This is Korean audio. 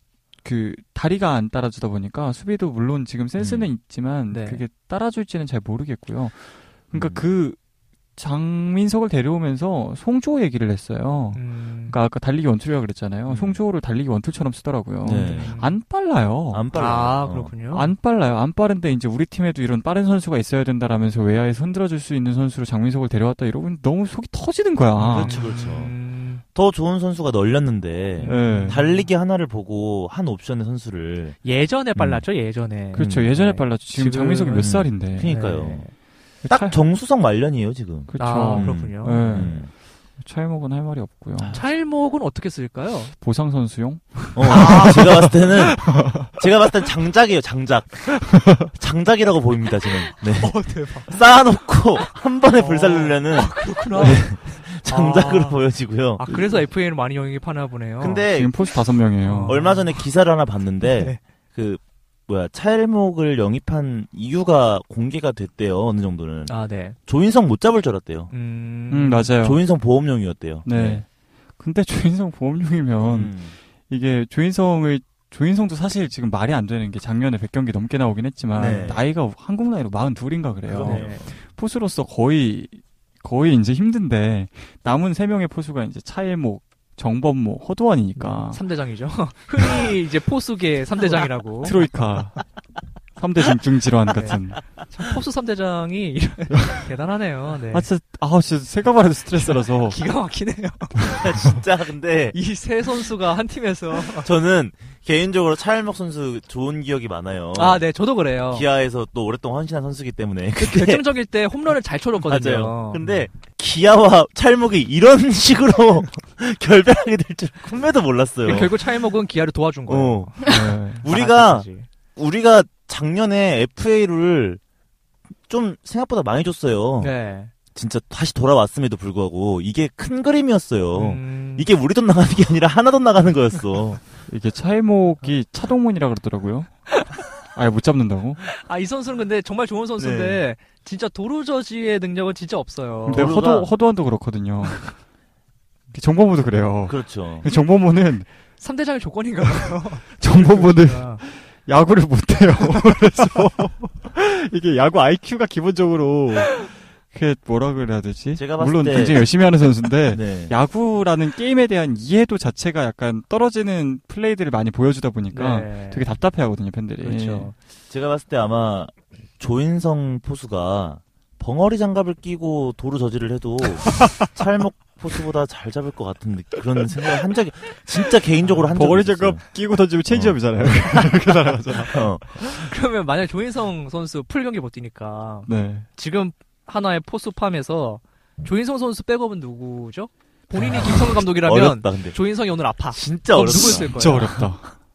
그, 다리가 안 따라주다 보니까, 수비도 물론 지금 센스는 음. 있지만, 네. 그게 따라줄지는 잘 모르겠고요. 그러니까 음. 그, 장민석을 데려오면서, 송조 얘기를 했어요. 음. 그러니까 아까 달리기 원툴이라고 그랬잖아요. 음. 송조호를 달리기 원툴처럼 쓰더라고요. 네. 어, 안 빨라요. 안 어. 빨라. 아, 그렇군요. 안 빨라요. 안 빠른데 이제 우리 팀에도 이런 빠른 선수가 있어야 된다라면서 외야에 흔들어줄 수 있는 선수로 장민석을 데려왔다 이러면 너무 속이 터지는 아, 거야. 그렇죠, 그렇죠. 음. 더 좋은 선수가 널렸는데 네. 예. 달리기 하나를 보고 한 옵션의 선수를 예전에 음. 빨랐죠, 예전에. 그렇죠. 음, 예전에 네. 빨랐죠. 지금 지금은- 장민석이 몇 살인데. 그러니까요. 네. 차- 딱 정수성 말년이에요 지금. 그렇죠. 아, 음. 그렇군요. 네. 음. 차이목은 할 말이 없고요. 차일목은 어떻게 쓸까요? 보상 선수용? 어, 아. 제가 봤을 때는 제가 봤을 땐 장작이에요 장작. 장작이라고 보입니다 지금. 네. 어, 대박. 쌓아놓고 한 번에 어. 불살르려는 그렇구나. 네. 장작으로 아. 보여지고요. 아, 그래서 FA를 많이 영입하나 보네요. 근데 지금 포수 다섯 명이에요. 어. 얼마 전에 기사를 하나 봤는데 네. 그 뭐야 차일목을 영입한 이유가 공개가 됐대요 어느 정도는 아, 네. 조인성 못 잡을 줄 알았대요. 음. 음 맞아요. 조인성 보험용이었대요. 네. 근데 조인성 보험용이면 음. 이게 조인성을 조인성도 사실 지금 말이 안 되는 게 작년에 100경기 넘게 나오긴 했지만 네. 나이가 한국 나이로 42인가 그래요. 그러네요. 포수로서 거의 거의 이제 힘든데 남은 세 명의 포수가 이제 차일목, 정범모, 음. 허도환이니까 3대장이죠. 흔히 이제 포수계 3대장이라고. 트로이카 3대 중증 네. 질환 같은. 참, 포수 3대장이 대단하네요. 네. 아 진짜 아 진짜 생각만 해도 스트레스라서 기가 막히네요. 진짜 근데 이 세 선수가 한 팀에서. 어. 저는 개인적으로 차일목 선수 좋은 기억이 많아요. 아, 네, 저도 그래요. 기아에서 또 오랫동안 헌신한 선수기 때문에 그 결정적일 때 홈런을 잘 쳐줬거든요. 네. 음. 맞아요. 근데 기아와 차일목이 이런 식으로 결별하게 될 줄 꿈에도 몰랐어요. 그리고 결국 차일목은 기아를 도와준 거예요. 아, 어. 네. 우리가 잘할 때까지. 우리가 작년에 FA를 좀 생각보다 많이 줬어요. 네. 진짜 다시 돌아왔음에도 불구하고 이게 큰 그림이었어요. 음, 이게 우리 돈 나가는 게 아니라 하나 돈 나가는 거였어. 이게 차이목이 차동문이라 그러더라고요. 아예 못 잡는다고? 아, 이 선수는 근데 정말 좋은 네. 선수인데 진짜 도루 저지의 능력은 진짜 없어요. 근데 도루가- 허도, 허도환도 그렇거든요. 정보모도 그래요. 그렇죠. 근데 정보모는 3대장의 조건인가? 정보모는 아, 야구를 못해요. 그래서 이게 야구 IQ가 기본적으로 그게 뭐라 그래야 되지? 제가 봤을 물론 때- 굉장히 열심히 하는 선수인데 네. 야구라는 게임에 대한 이해도 자체가 약간 떨어지는 플레이들을 많이 보여주다 보니까 그러니까 네. 되게 답답해하거든요 팬들이. 예. 그렇죠. 제가 봤을 때 아마 조인성 포수가 벙어리 장갑을 끼고 도루 저지를 해도 찰목 포수보다 잘 잡을 것 같은 느- 그런 생각을 한 적이 진짜 개인적으로 한 적이 버거리 있었어요. 제거 끼고 던지면 체인지업이잖아요. 이렇게 날아가잖아. 어. 그러면 만약 조인성 선수 풀 경기 못 뛰니까 네. 지금 하나의 포수 팜에서 조인성 선수 백업은 누구죠? 본인이 김성근 감독이라면 아, 어렵다 근데 조인성이 오늘 아파. 진짜 그럼 어렵다. 누굴 쓸 진짜 거예요? 어렵다.